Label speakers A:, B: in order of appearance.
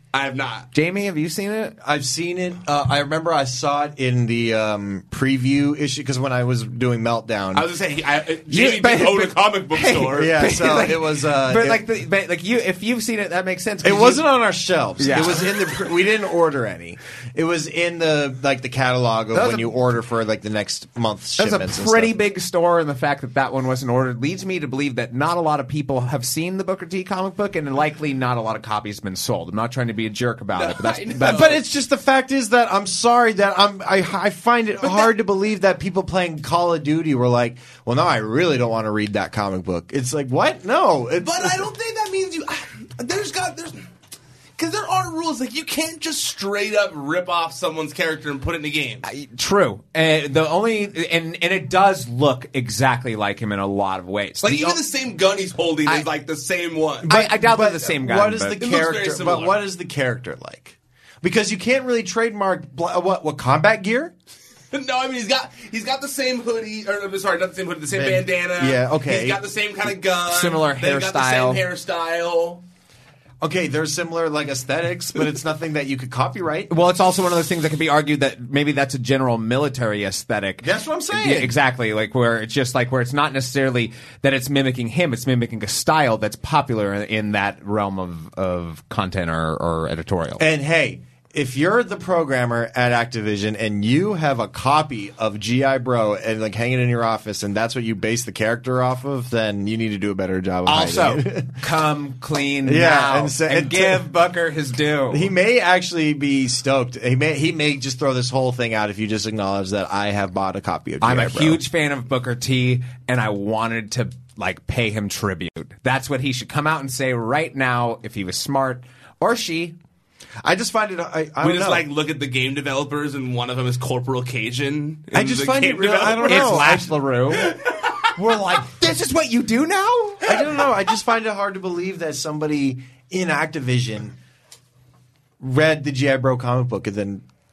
A: I have not.
B: Jamie, have you seen it?
C: I've seen it. Uh, I remember I saw it in the um, preview issue because when I was doing Meltdown,
A: I was gonna say, I, uh, I-
B: You-
A: Jamie
B: but-
A: did own a
B: but-
A: comic book
B: Hey,
A: store.
C: yeah, so it was. Uh,
B: but
C: it,
B: like, the, but like you, if you've seen it, that makes sense. 'cause
C: it
B: you-
C: wasn't on our shelves.
B: Yeah.
C: It was in the. pre- We didn't order any. It was in the like the catalog of
B: That was a-
C: when you order for like the next month's
B: That's
C: shipments.
B: a
C: and
B: pretty
C: stuff.
B: big store, and the fact that that one wasn't ordered leads me to believe that not a lot of people have seen the Booker T comic book, and likely not a lot of copies have been sold. I'm not trying to be a jerk about it, but that's,
A: I know.
B: that's
C: But it's just the fact is that I'm sorry that I'm I, I find it hard to believe that people playing Call of Duty were like, well, no, I really don't want to read that comic book. It's like what? No, it's,
A: But I don't think that means you. There's got there's because there are rules like you can't just straight up rip off someone's character and put it in a game.
B: True. Uh, the only and and it does look exactly like him in a lot of ways.
A: Like
B: The
A: even
B: o-
A: the same gun he's holding
B: I-
A: is like the same one.
B: I, I doubt they're the same guy.
C: What is
B: but-
C: the
A: looks very
C: character? But
A: similar.
C: what is the character like? Because you can't really trademark bl- what what combat gear.
A: no, I mean he's got he's got the same hoodie or I'm sorry, not the same hoodie, the same
C: Ban-
A: bandana.
C: Yeah, okay.
A: He's got the same kind of gun.
B: Similar
A: They've Got the same
B: hairstyle.
A: hairstyle.
C: Okay, they're similar like aesthetics, but it's nothing that you could copyright.
B: Well, it's also one of those things that can be argued that maybe that's a general military aesthetic.
C: That's what I'm saying.
B: Yeah, exactly. Like where it's just like where it's not necessarily that it's mimicking him; it's mimicking a style that's popular in, in that realm of of content or, or editorial.
C: And hey, if you're the programmer at Activision and you have a copy of GI Bro and like hanging in your office, and that's what you base the character off of, then you need to do a better job. Of
B: also,
C: hiding it.
B: come clean
C: Yeah,
B: now
C: and
B: and,
C: say- and-
B: give Bucker his due.
C: he may actually be stoked. He may he may just throw this whole thing out if you just acknowledge that I have bought a copy of. GI
B: I'm a
C: Bro.
B: huge fan of Booker T, and I wanted to like pay him tribute. That's what he should come out and say right now if he was smart or she.
C: I just find it. I, I
A: We
C: don't
A: just
C: know.
A: like look at the game developers and one of them is Corporal Cajun.
C: I
A: and
C: just
A: the
C: find
A: game
C: it real- I don't
A: developer-
C: know.
B: It's Lash LaRue. We're like, this is what you do now.
C: I don't know. I just find it hard to believe that somebody in Activision read the GI Bro comic book and then